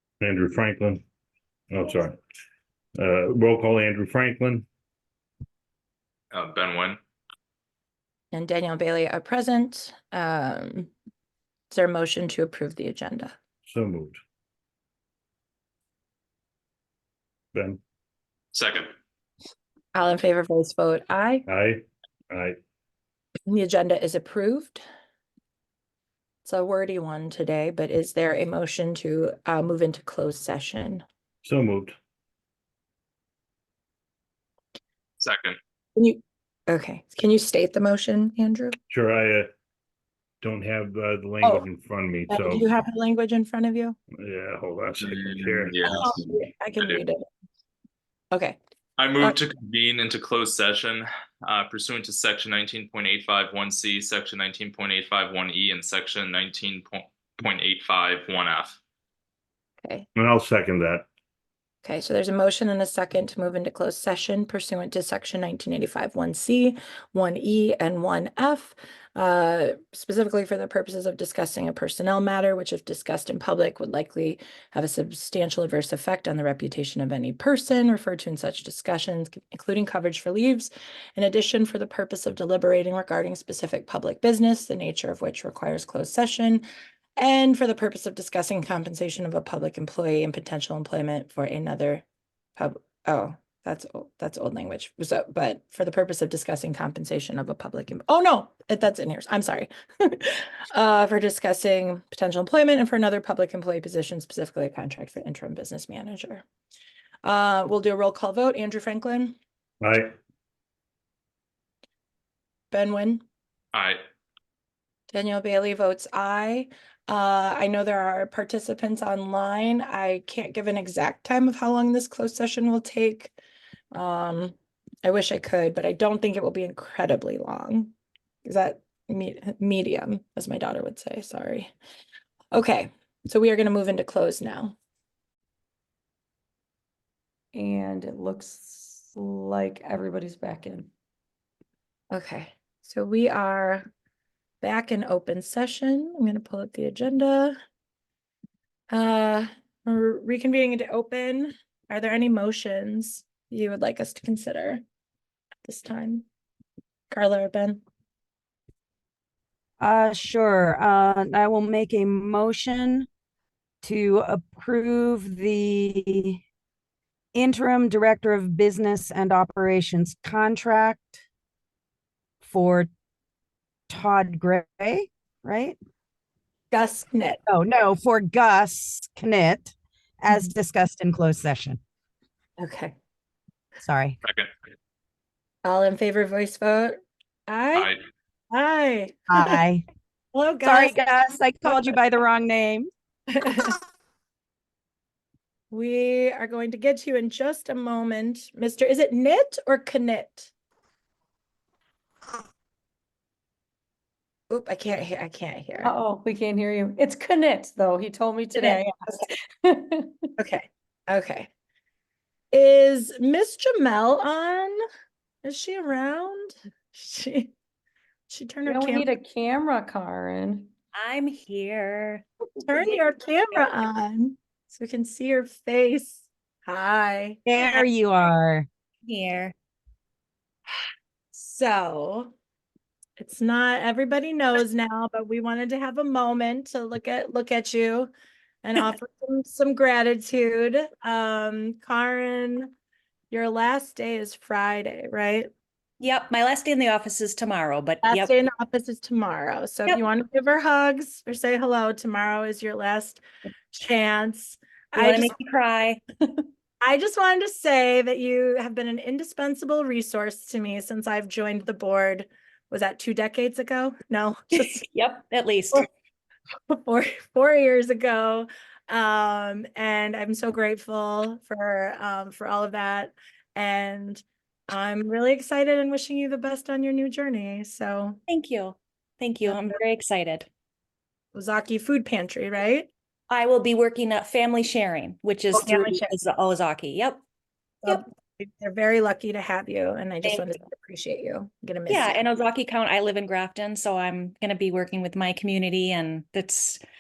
Andrew Franklin. Oh, sorry. Uh, roll call Andrew Franklin, Uh, Ben Wen, and Danielle Bailey are present. Um, is there a motion to approve the agenda? so moved. Ben, second. All in favor, voice vote aye. aye, aye, The agenda is approved. It's a wordy one today, but is there a motion to uh move into closed session? so moved. Second. Can you, okay, can you state the motion, Andrew? Sure, I uh, don't have uh, the language in front of me, Uh, Do so, you have the language in front of you? yeah, hold on a second here. Mm, Yeah. Oh, I can I do. read it. Okay, I move to convene into closed session uh, pursuant to section nineteen point eight five one C, section nineteen point eight five one E, and section nineteen point eight five one F. okay. And I'll second that. Okay, so there's a motion and a second to move into closed session pursuant to section nineteen eighty-five, one C, one E, and one F. Uh, specifically for the purposes of discussing a personnel matter, which if discussed in public would likely have a substantial adverse effect on the reputation of any person referred to in such discussions, c- including coverage for leaves. In addition, for the purpose of deliberating regarding specific public business, the nature of which requires closed session, and for the purpose of discussing compensation of a public employee and potential employment for another pub, oh, that's, o- that's old language. So, but for the purpose of discussing compensation of a public, em- oh, no, eh, that's in here. I'm sorry. Uh, for discussing potential employment and for another public employee position, specifically a contract for interim business manager. Uh, we'll do a roll call vote. Andrew Franklin, Aye, Ben Wynn. Aye. Danielle Bailey votes aye. Uh, I know there are participants online. I can't give an exact time of how long this closed session will take. Um, I wish I could, but I don't think it will be incredibly long. Is that me- medium, as my daughter would say, sorry. Okay, so we are gonna move into close now. And it looks like everybody's back in. Okay, so we are back in open session. I'm gonna pull up the agenda. Uh, we're reconvening into open. Are there any motions you would like us to consider at this time? Carla or Ben? Uh, sure. Uh, I will make a motion to approve the interim director of business and operations contract for Todd Gray, right? Gus Knit. Oh, no, for Gus Knit, as discussed in closed session. Okay, Sorry. Second. all in favor, voice vote? Aye. Aye. Aye. Hi. Hello, Sorry, Gus. Gus. I called you by the wrong name. We are going to get to you in just a moment. Mr. Is it knit or knit? Oop, I can't hear, I can't hear. Uh-oh, we can't hear you. It's Knit, though. He told me today. I asked. Okay, okay. Is Miss Jamel on? Is she around? She, she turned We her don't need camera, a camera, Karen. I'm here. turn your camera on so we can see your face. Hi. There you are. Here. So it's not, everybody knows now, but we wanted to have a moment to look at, look at you and offer some, some gratitude. Um, Karen, your last day is Friday, right? Yep, my last day in the office is tomorrow, but Last yep, day in the office is tomorrow. So if Yep. you want to give her hugs or say hello, tomorrow is your last chance. you I want just to make me cry? I just wanted to say that you have been an indispensable resource to me since I've joined the board. Was that two decades ago? No, just Yep, at least. Well, four four years ago. Um, and I'm so grateful for um for all of that. And I'm really excited and wishing you the best on your new journey. So Thank you. Thank you. I'm very excited. Ozaki Food Pantry, right? I will be working at family sharing, which is Oh, through family sharing. Oza- Ozaki. Yep. So They're very lucky to have you, and I just Thank wanted to appreciate you. I'm gonna miss Yeah, you. and Ozaki Count, I live in Grafton, so I'm going to be working with my community and that's